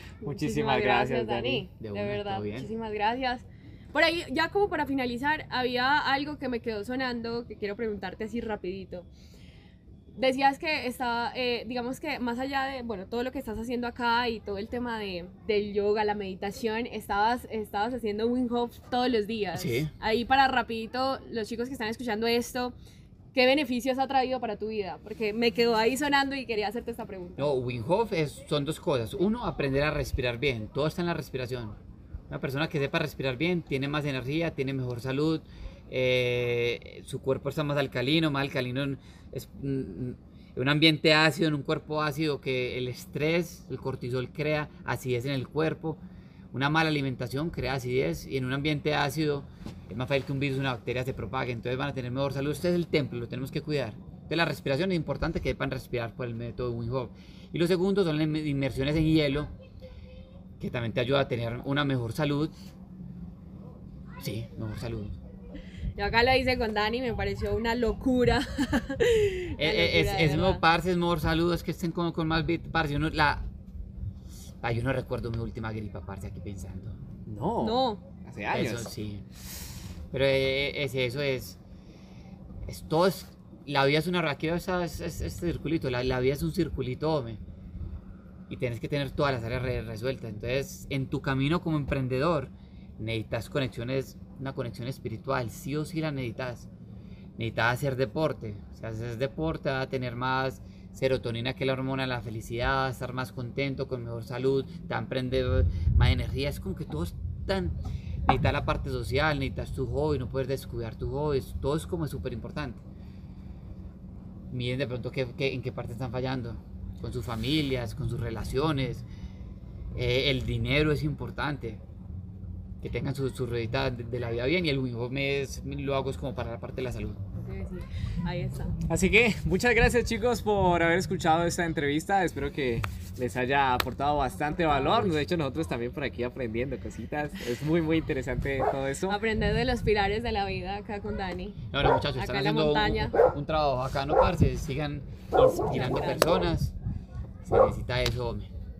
Muchísimas gracias, Dani. De De, una, verdad, todo bien. muchísimas gracias. Por ahí, ya como para finalizar, había algo que me quedó sonando que quiero preguntarte así rapidito. Decías que estaba, eh, digamos que más allá de, bueno, todo lo que estás haciendo acá y todo el tema de, del yoga, la meditación, estabas, estabas haciendo Wim Hof todos los días. Sí. Ahí para rapidito, los chicos que están escuchando esto, ¿qué beneficios ha traído para tu vida? Porque me quedó ahí sonando y quería hacerte esta pregunta. No, Wim Hof es, son dos cosas. Uno, aprender a respirar bien. Todo está en la respiración. Una persona que sepa respirar bien tiene más energía, tiene mejor salud, eh, su cuerpo está más alcalino, más alcalino es, mm, en un ambiente ácido, en un cuerpo ácido que el estrés, el cortisol crea acidez en el cuerpo. Una mala alimentación crea acidez y en un ambiente ácido es más fácil que un virus, una bacteria se propague. Entonces van a tener mejor salud. Este es el templo, lo tenemos que cuidar. Entonces la respiración es importante que sepan respirar por el método Wim Hof. Y lo segundo son las inmersiones en hielo, que también te ayuda a tener una mejor salud. Sí, mejor salud. Yo acá lo hice con Dani, me pareció una locura. Una Eh, eh, es, es parce, es mejor salud, es que estén con, con más bit, parce. Yo no, la, ah, yo no recuerdo mi última gripa, parce, aquí pensando. No. No. Hace años. Eso sí. Pero eh, es, eso es, es todo es, la vida es una es, es, es- este circulito, la, la vida es un circulito, hombre. Y tienes que tener todas las áreas re- resueltas. Entonces, en tu camino como emprendedor, necesitas conexiones, una conexión espiritual, sí o sí la necesitas. Necesitas hacer deporte. Si haces deporte, vas a tener más serotonina que la hormona de la felicidad, estar más contento, con mejor salud, te va a emprender más energía. Es como que todo es. Necesitas la parte social, necesitas tu hobby, no puedes descuidar tu hobby. Todo es como súper importante. Miren de pronto qué, qué- en qué parte están fallando. Con sus familias, con sus relaciones. Eh, el dinero es importante. Que tengan su, su ruedita de, de la vida bien. Y el Wim Hof me es- lo hago es como para la parte de la salud. Ahí está. Así que muchas gracias chicos por haber escuchado esta entrevista. Espero que les haya aportado bastante valor. De hecho, nosotros también por aquí aprendiendo cositas. Es muy, muy interesante todo esto. Aprender de los pilares de la vida acá con Dani. No, no, muchachos, Acá están en la haciendo montaña. un, un trabajo bacano, parce. Sigan inspirando personas. Se necesita eso, hombre.